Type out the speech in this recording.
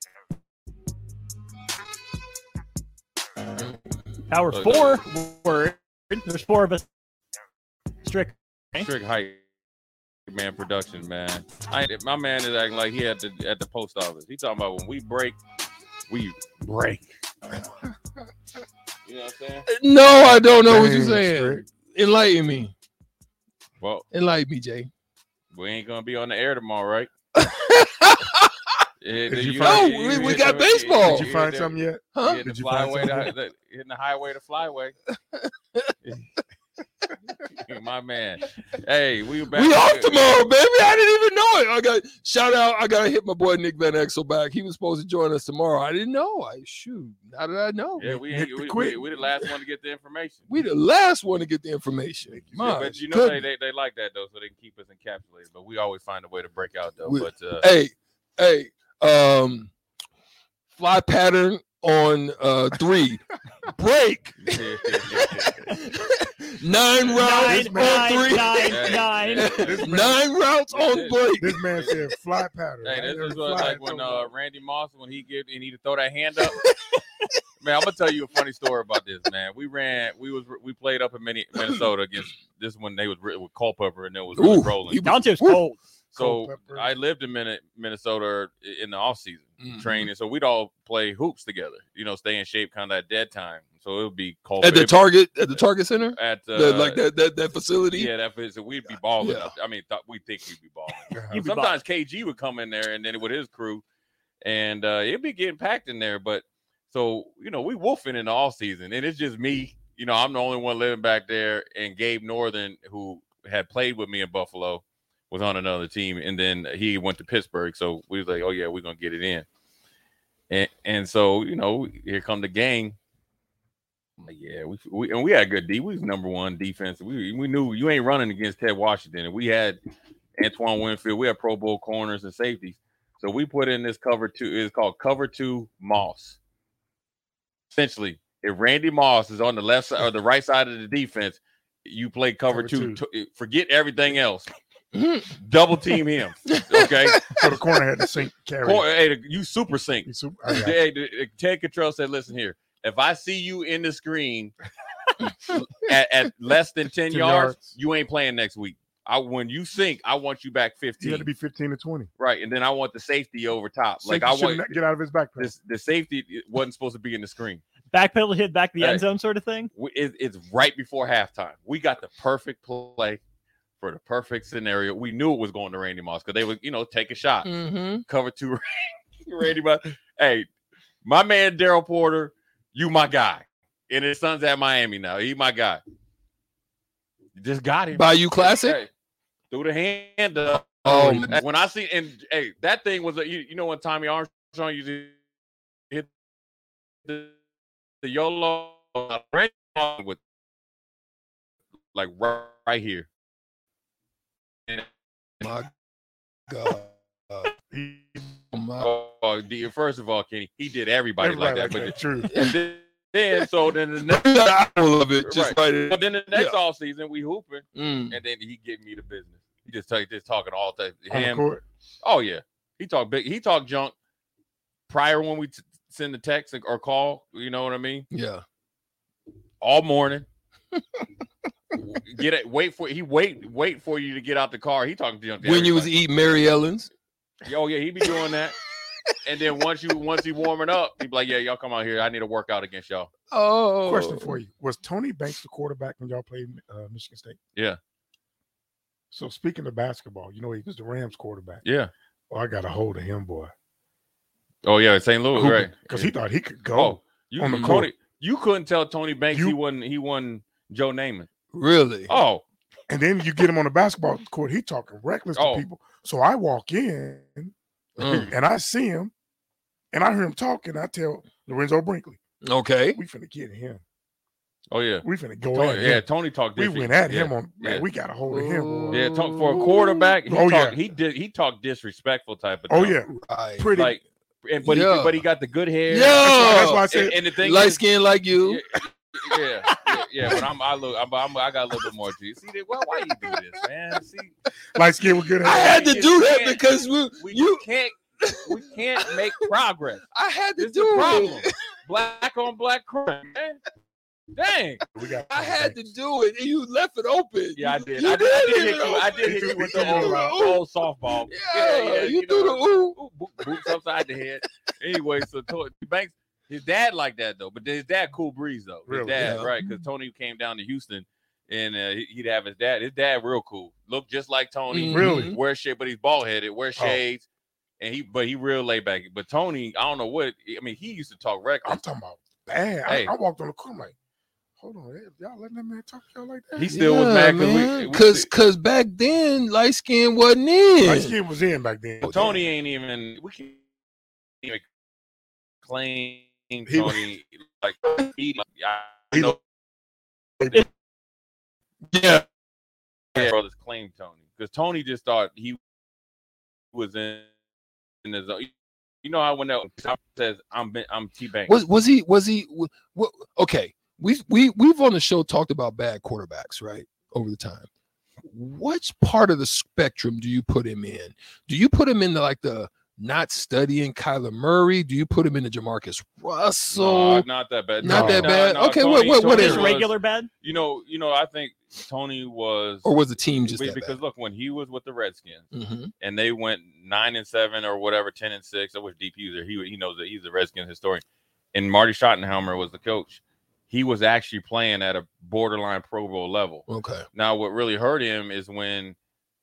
Our Oh, four word. There's four of us. Strick. Trick hype man production, man. I, my man is acting like he at the at the post office. He talking about when we break, we break. you know what I'm saying? No, I don't know what you're Dang, saying. Strick. Enlighten me. Well, Enlighten me, Jay. we ain't gonna be on the air tomorrow, right? Yeah, Did you find- No, we- we got baseball. Did you find something yet? Huh? Hitting the, Did you find flyway to, something? the, hitting the highway to flyway. My man. Hey, we back. we off tomorrow, baby. I didn't even know it. I got shout out. I gotta hit my boy Nick Van Exel back. He was supposed to join us tomorrow. I didn't know. I shoot. How did I know? Yeah, we, Hit ain't- the we, we, quick. we the last one to get the information. We the last one to get the information. Yeah, My but you know they, goodness. they, they like that though, so they can keep us encapsulated. But we always find a way to break out though. We- but uh, hey, hey, um, fly pattern on uh three. Break nine Nine, rounds on nine, three. nine, Hey, nine. hey, This man, Nine rounds on break. this man said fly pattern. hey, I ain't this heard is what, fly like in when so uh, long. Randy Moss when he get and he throw that hand up. man, I'm gonna tell you a funny story about this man. We ran, we was we played up in Minne- Minnesota against this one. They was re- with Culpepper and it was really Ooh, rolling. he- Down tips Woo. cold. so Culpepper. I lived in Minne- Minnesota in the off season. Mhm. training. So we'd all play hoops together, you know, stay in shape kind of at dead time. So it would be called at the target at the target center, at uh, The- like that that that facility. Yeah, that is. We'd be balling. Yeah. up. I mean, th- we think we'd be balling. You'd be Sometimes KG would come in there and then with his crew, and uh, it'd be getting packed in there. But so you know, we wolfing in the off season, and it's just me. You know, I'm the only one living back there, and Gabe Northern, who had played with me in Buffalo, was on another team, and then he went to Pittsburgh. So we was like, oh yeah, we're gonna get it in. And and so you know, here come the gang. I'm like, yeah, we, we and we had good D. We was number one defense. We we knew you ain't running against Ted Washington, and we had Antoine Winfield. We had Pro Bowl corners and safeties. So we put in this cover two. It's called cover two Moss. Essentially, if Randy Moss is on the left side or the right side of the defense, you play cover, Cover two. two. T- forget everything else. Mhm. Double team him. Okay, So the corner had to sink carry. Cor- hey, you super sync. He super, I got Hey, the- the- Ted Cottrell said, "Listen here, if I see you in the screen at, at less than ten, 10 yards, yards. you ain't playing next week. I when you sink, I want you back you fifteen, had to be 15 to 20. right? And then I want the safety over top. Like like I should want not get out of his backpack. this. The safety wasn't supposed to be in the screen. Backpedal hit back the Hey. end zone sort of thing. We- It, it's right before halftime. We got the perfect play." For the perfect scenario, we knew it was going to Randy Moss because they would, you know, take a shot. Mm-hmm. cover two Randy Moss. Hey, my man Daryl Porter, you my guy. And his son's at Miami now. He my guy. Just got him. Bayou Classic. Hey, through the hand up. Oh, man. Um, when I see and hey, that thing was a, you, you know when Tommy Armstrong used to hit the, the YOLO uh, Randy Moss with like right, right here. My God. Oh He, my. Oh, oh, D- first of all, Kenny, he did everybody, everybody like that. but True. and then, then so then the next I love it. Just right. but then the next Yeah. off season we hooping Mm. and then he give me the business. He just talk, just talking all that On the him. court. Oh yeah, he talk big. He talk junk prior when we t- send the text or call. You know what I mean? Yeah. All morning. get it. Wait for he wait wait for you to get out the car. He talking junk. to When you was everybody. eating Mary Ellen's. oh yeah, he be doing that. And then once you once he warming up, he be like, yeah, y'all come out here. I need a workout against y'all. Oh. Question for you Was Tony Banks the quarterback when y'all played uh, Michigan State? Yeah. So speaking of basketball, you know, he was the Rams quarterback. Yeah. Oh, I got a hold of him, boy. Oh yeah, St. Louis, right? Because he thought he could go. Oh, you, on the Tony, court. you couldn't tell Tony Banks he You- wasn't he wasn't Joe Namath. Really? Oh, And then you get him on the basketball court, he talking reckless Oh. to people. So I walk in Mm. and I see him and I hear him talking. I tell Lorenzo Brinkley, Okay. we finna get him. oh yeah, We finna go Tony, at yeah. him. Tony talked. We disrespect. went at yeah. him on man, yeah. we got a hold of him. boy. Yeah, talk, for a quarterback, he Oh, talked, yeah. he did he talked disrespectful type of. Oh junk. yeah. Right. Pretty like, and, but he Yeah. but he got the good hair. Yeah. that's, why, that's why I and, said and the thing Light is, skin like yeah, yeah, you. yeah. yeah, but I'm I look I'm, I'm I got a little bit more juice. See, why why you do this, man? See, Light skin with good I hair. had to do that because we, we you. can't we can't make progress. I had to It's the do problem. it. Black on black crime, man. Dang. We got. I had to do it, and you left it open. Yeah, I did. You I did, I did did hit hit it you. I did hit you with the old, open. old softball. Yeah, you, threw know. the ooh. Ooh, bo- boots upside the head. Anyway, so Tony Banks, his dad like that though, but his dad cool breeze though. His Really? dad, Yeah. right? Because Tony came down to Houston, and uh, he- he'd have his dad. His dad real cool, looked just like Tony. Mhm. Really? Oh. Wear shit, but he's bald headed. Wear shades, and he but he real laid back. But Tony, I don't know what. I mean, he used to talk I'm records. talking about bad. I- Hey. I, walked on the corner like, hold on, eh, y'all letting that man talk to y'all like that? He still was mad because we, we because because back then light skin wasn't in. Light skin was in back then. Tony ain't even we can't even claim Tony like media. I He- know Yeah, yeah. brothers claim Tony because Tony just thought he was in in the zone. You know how when that says I'm Ben- I'm T Bank. was was he was he wa- what? Okay, we we we've on the show talked about bad quarterbacks, right? Over the time, which part of the spectrum do you put him in? Do you put him in the like the not studying Kyler Murray? Do you put him in the Jamarcus Russell? no, not that bad. not No, that no, bad. no, Okay, Tony- what- what- what Tony is- Just Whatever. was- regular bad. You know, you know. I think Tony was or was the team just that because bad? look when he was with the Redskins. Mhm. and they went nine and seven or whatever, ten and six. I wish DP was there. He he knows that he's a Redskins historian. And Marty Schottenheimer was the coach. He was actually playing at a borderline Pro Bowl level. Okay, Now, what really hurt him is when